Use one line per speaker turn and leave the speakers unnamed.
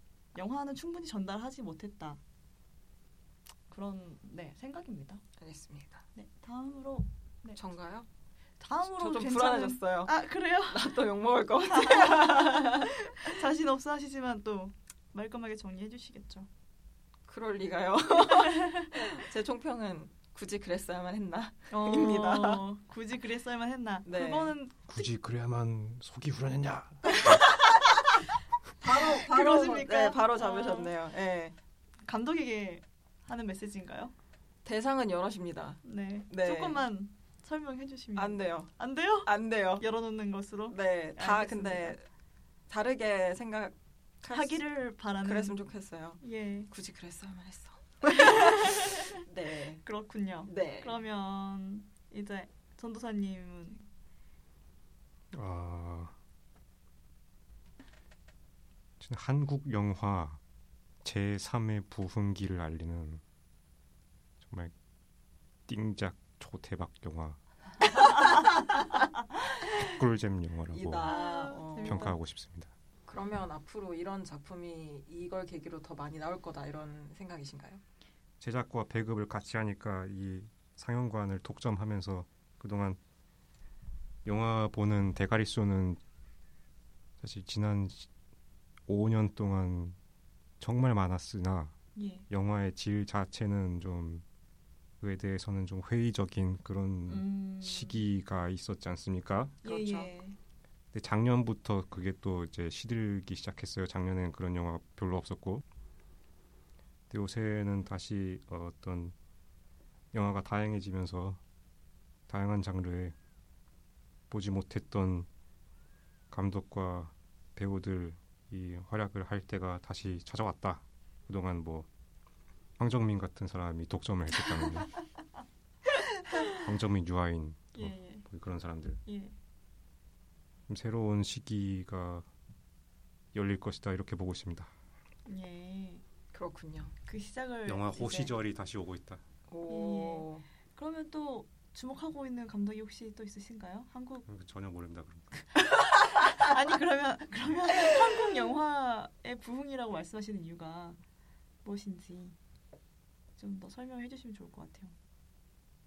영화는 충분히 전달하지 못했다. 그런 네 생각입니다.
알겠습니다.
네 다음으로
전가요?
다음으로
저좀
괜찮은-
불안해졌어요.
아 그래요?
나 또 욕 먹을 것 같아.
자신 없어 하시지만 또 말끔하게 정리해 주시겠죠.
그럴 리가요. 제 총평은 굳이 그랬어야만 했나?
어,
입니다.
굳이 그랬어야만 했나?
네.
그거는
굳이 그래야만 속이 후련했냐?
바로
그러십니까?
네, 바로 잡으셨네요. 네.
감독에게 하는 메시지인가요?
대상은 여럿입니다.
네.
네.
조금만 설명해 주시면
안 돼요.
안 돼요?
안 돼요.
열어놓는 것으로
네, 다
알겠습니다.
근데 다르게 생각
하기를 바라는.
그랬으면 좋겠어요.
예,
굳이 그랬어야만 했어. 네.
그렇군요.
네.
그러면 이제 전도사님은
아, 한국 영화 제 3의 부흥기를 알리는 정말 띵작 초대박 영화 꿀잼 영화라고
이다. 어.
평가하고 싶습니다.
그러면 앞으로 이런 작품이 이걸 계기로 더 많이 나올 거다 이런 생각이신가요?
제작과 배급을 같이 하니까 이 상영관을 독점하면서 그동안 영화 보는 대가리 수는 사실 지난 5년 동안 정말 많았으나
예.
영화의 질 자체는 좀 그에 대해서는 좀 회의적인 그런
음.
시기가 있었지 않습니까?
예,
그렇죠.
예.
근데 작년부터 그게 또 이제 시들기 시작했어요. 작년엔 그런 영화 별로 없었고. 근데 요새는 다시 어, 어떤 영화가 다양해지면서 다양한 장르의 보지 못했던 감독과 배우들 이 활약을 할 때가 다시 찾아왔다. 그동안 뭐 황정민 같은 사람이 독점을 했었다면요. 황정민, 유아인
예, 예.
뭐 그런 사람들.
예.
좀 새로운 시기가 열릴 것이다 이렇게 보고 있습니다.
예.
그렇군요.
그 시작을
영화
이제-
호시절이 다시 오고 있다.
오.
그러면 또 주목하고 있는 감독이 혹시 또 있으신가요? 한국
전혀 모릅니다. 그럼.
아니 그러면 그러면 한국 영화의 부흥이라고 말씀하시는 이유가 무엇인지 좀 더 설명해 주시면 좋을 것 같아요.